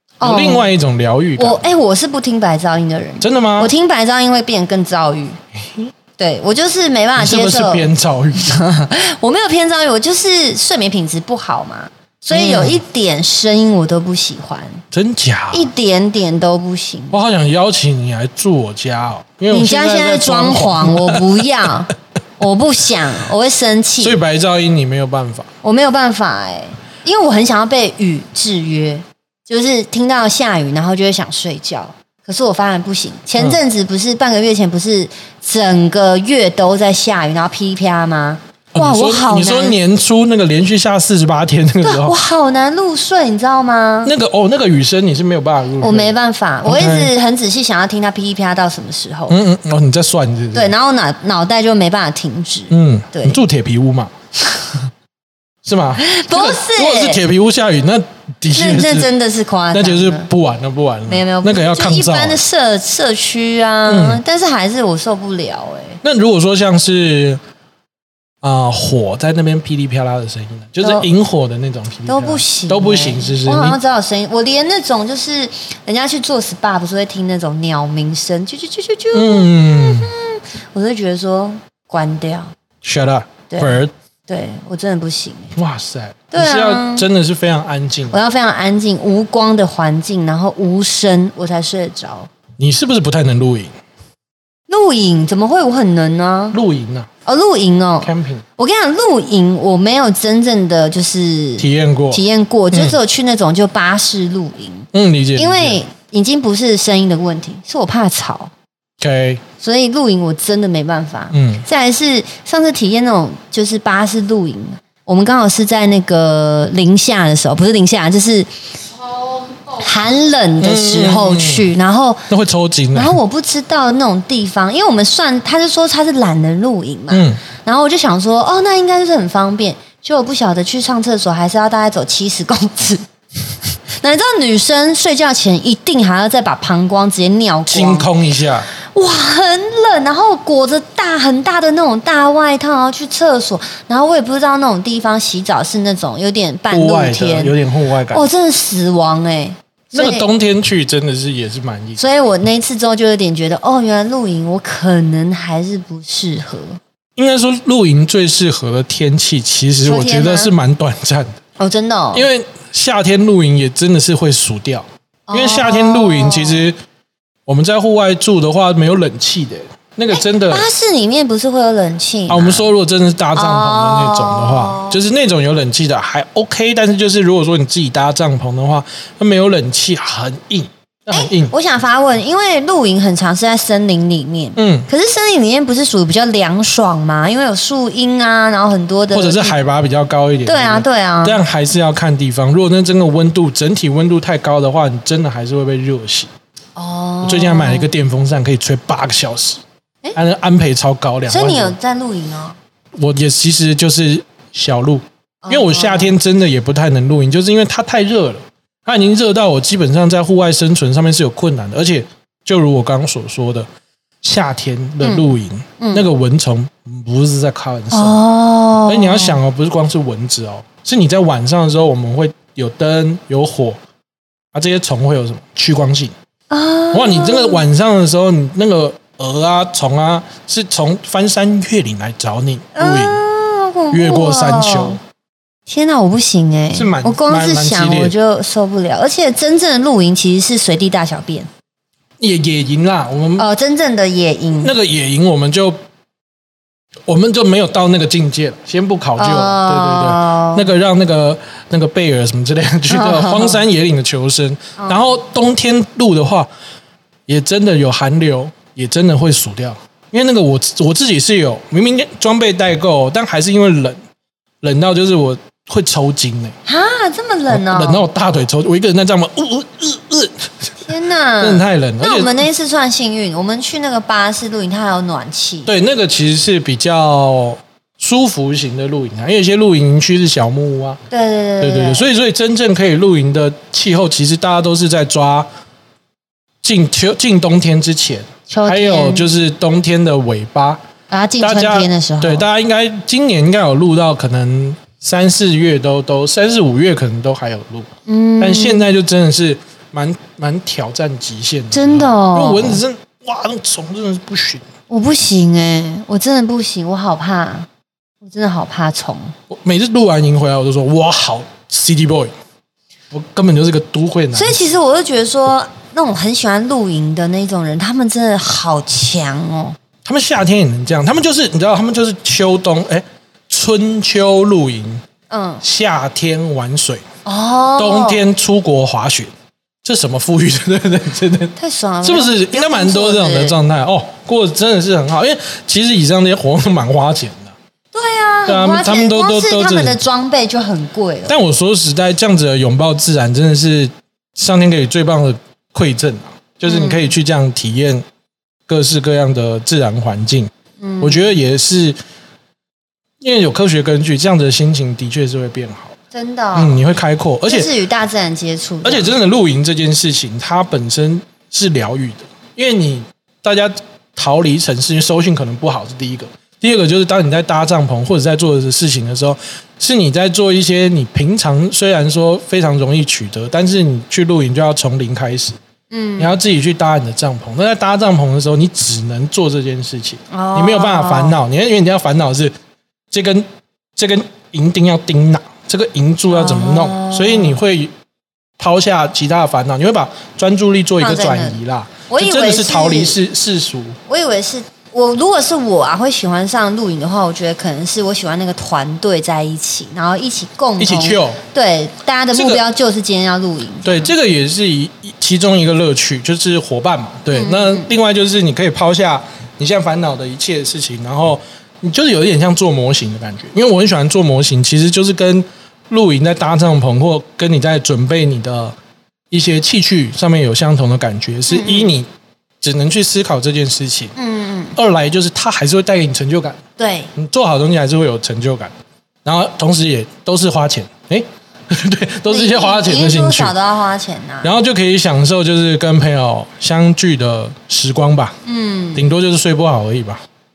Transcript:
哦有另外一种疗愈感。我哎、我是不听白噪音的人，真的吗我？听白噪音会变得更躁郁。对我就是没办法你是接不是受，编造语？ 我没有偏躁欲，我就是睡眠品质不好嘛，所以有一点声音我都不喜欢，真假？一点点都不行。我好想邀请你来住我家哦，因为我你家现在在装潢，我不要， 我不想，我会生所以气，白噪音你没有办法。我没有办法哎、因为我很想要被雨制约，就是听到下雨，然后就会想睡觉。可是我发现不行，前阵子不是半个月前不是整个月都在下雨，然后噼里啪啦吗？哦哇，你说我好你说难，年初那个连续下四十八天那个时对，我候，好难入睡，你知道吗？那个哦，那个雨声你是没有办法入睡的。我没办法，嗯 OK 我一直很仔细想要听它噼里啪啦到什么时候，嗯嗯，哦，你在算是不是？对，，然后脑脑袋就没办法停止。嗯，对你住铁皮屋 嘛？是吗？不是如果是铁皮屋下雨，那的那确那是，真的是夸张那了，就是不玩了，不玩了。没有没有，那个要就抗一噪啊。般的社社区啊，嗯但是还是我受不了哎、那如果说像是啊、呃火在那边噼里啪啦的声音呢，就是都引火的那种噼里啪啦都不行、欸哎都不行，是不是？我好像你知道有声音，我连那种就是人家去做 SPA 不是会听那种鸟鸣声，啾啾啾啾啾，嗯我就觉得说关掉， ，shut up 对 bird，对我真的不行、欸哇塞，对啊你是要真的是非常安静我。要非常安静、无光的环境，然后无声，我才睡得着。你是不是不太能露营？露营怎么会我很能呢、露营啊哦，露营哦， ，camping 我跟你讲，露营我没有真正的就是体验过，体验过，就只有去那种就巴士露营，嗯，理解。因理解为已经不是声音的问题，是我怕吵， OK，所以露营我真的没办法。嗯，再来是上次体验那种就是巴士露营，我们刚好是在那个零下的时候，不是零下，就是超厚，寒冷的时候嗯去，然后。那会抽筋啊的然。后我不知道那种地方，因为我们算他是说他是懒人露营嘛，嗯，然后我就想说，哦，那应该就是很方便。就我不晓得去上厕所还是要大概走七十公尺。 那你知道女生睡觉前一定还要再把膀胱直接尿清光，空一下，哇，很冷，然后裹着大很大的那种大外套，然后去厕所，然后我也不知道那种地方洗澡是那种有点半户露外的有天，点户外感哦，。真的死亡哎、欸！那所个以冬天去真的是也是蛮硬。所以我那一次之后就有点觉得，哦，原来露营我可能还是不适合。应该说露营最适合的天气，其实我觉得是蛮短暂的。哦，真的、哦，因为夏天露营也真的是会暑掉，因为夏天露营其实我们在户外住的话没有冷气的，那个真的巴士里面不是会有冷气啊，吗我们说如果真的是搭帐篷的那种的话哦，就是那种有冷气的还 OK，但是就是如果说你自己搭帐篷的话，它没有冷气很硬，那很硬，我想发问，因为露营很常是在森林里面，嗯，可是森林里面不是属于比较凉爽吗？因为有树荫啊，然后很多的，或者是海拔比较高一点，对啊，对啊，但还是要看地方。如果那真的温度整体温度太高的话，你真的还是会被热醒。哦最近还买了一个，电风扇，可以吹八个小时，安安培超高，两所以万你有多。在露营哦？我也其实就是小露，因为我夏哦，天真的也不太能露营，就是因为它太热了，它已经热到我基本上在户外生存上面是有困难的。而且，就如我刚刚所说的，夏天的露营，嗯那个蚊虫不是在开玩笑。哦所以你要，想哦，不是光是蚊子哦，是你在晚上的时候，我们会有灯有火啊，这些虫会有什么趋光性？啊哇，你这个晚上的时候，你那个蛾啊、虫啊，是从翻山越岭来找你露营，啊好恐怖哦越过山丘。天哪，我不行哎、是蛮我光是蛮蛮激想烈的我就受不了，而且真正的露营其实是随地大小便，野野营啦，我们呃，真正的野营，嗯那个野营，我们就我们就没有到那个境界了，先不考究了，对对对。那哦个让那个那个贝尔什么之类的去到荒山野岭的求生，哦然后冬天录的话，也真的有寒流，也真的会暑掉。因为那个我我自己是有明明装备带够，但还是因为冷，冷到就是我会抽筋呢、啊，这么冷哦，冷到我大腿抽，我一个人在帐篷，呜呜呜呜，天哪，真的太冷了。那我而们且那一次算幸运，我们去那个巴士露营，它还有暖气。对那个其实是比较舒服型的露营啊，因为有些露营区是小木屋啊，对对对对对对，所以所以真正可以露营的气候，其实大家都是在抓近秋近冬天之前，秋天还有就是冬天的尾巴，然后进大春家天的时候，对大家应该今年应该有录到，可能三四月都都三四五月可能都还有录，嗯但现在就真的是蛮蛮挑战极限的，真的因为哦，蚊子真的哇，那种虫真的是不行，我不行哎、我真的不行，我好怕，我真的好怕虫。我每次录完营回来，我都说我好 City Boy，我根本就是个都会男。所以其实我就觉得说，那种很喜欢露营的那种人，他们真的好强哦。他们夏天也能这样，他们就是你知道，他们就是秋冬哎，春秋露营，嗯，夏天玩水，哦，冬天出国滑雪，这什么富裕 的，对不对？真的。太爽了，是不是应该蛮多这种的状态哦？过得真的是很好，因为其实以上这些活动都蛮花钱的。对啊，对啊很花他钱，们都光都是都他是们的装备就很贵了。但我说实在，这样子的拥抱自然，真的是上天给你最棒的馈赠啊！就是你可以去这样体验各式各样的自然环境，嗯我觉得也是，因为有科学根据，这样子的心情的确是会变好。真的哦、嗯，你会开阔，而且就是与大自然接触，而且真的露营这件事情，它本身是疗愈的，因为你大家逃离城市，因为收讯可能不好是第一个，第二个就是当你在搭帐篷或者在做的事情的时候，是你在做一些你平常虽然说非常容易取得，但是你去露营就要从零开始，嗯你要自己去搭你的帐篷。那在搭帐篷的时候，你只能做这件事情，哦你没有办法烦恼，你因为你要烦恼的是这根这根银钉要钉哪，这个银柱要怎么弄，哦所以你会抛下其他的烦恼，你会把专注力做一个转移啦。放在那里就真我以为的是是逃离世世俗，我以为是我，如果是我啊，会喜欢上露营的话，我觉得可能是我喜欢那个团队在一起，然后一起共同一起 chill。对，大家的这个目标就是今天要露营。对，这个也是一一其中一个乐趣，就是伙伴嘛。对，嗯那另外就是你可以抛下你现在烦恼的一切事情，然后你就是有一点像做模型的感觉。因为我很喜欢做模型，其实就是跟露营在搭帐篷或跟你在准备你的一些器具上面有相同的感觉，是一你只能去思考这件事情，嗯，嗯，二来就是它还是会带给你成就感，对，你做好东西还是会有成就感，然后同时也都是花钱，诶， 对，都是一些花钱一的定兴多趣少。都要花钱啊呐、然后就可以享受就是跟朋友相聚的时光吧，嗯，顶多就是睡不好而已吧。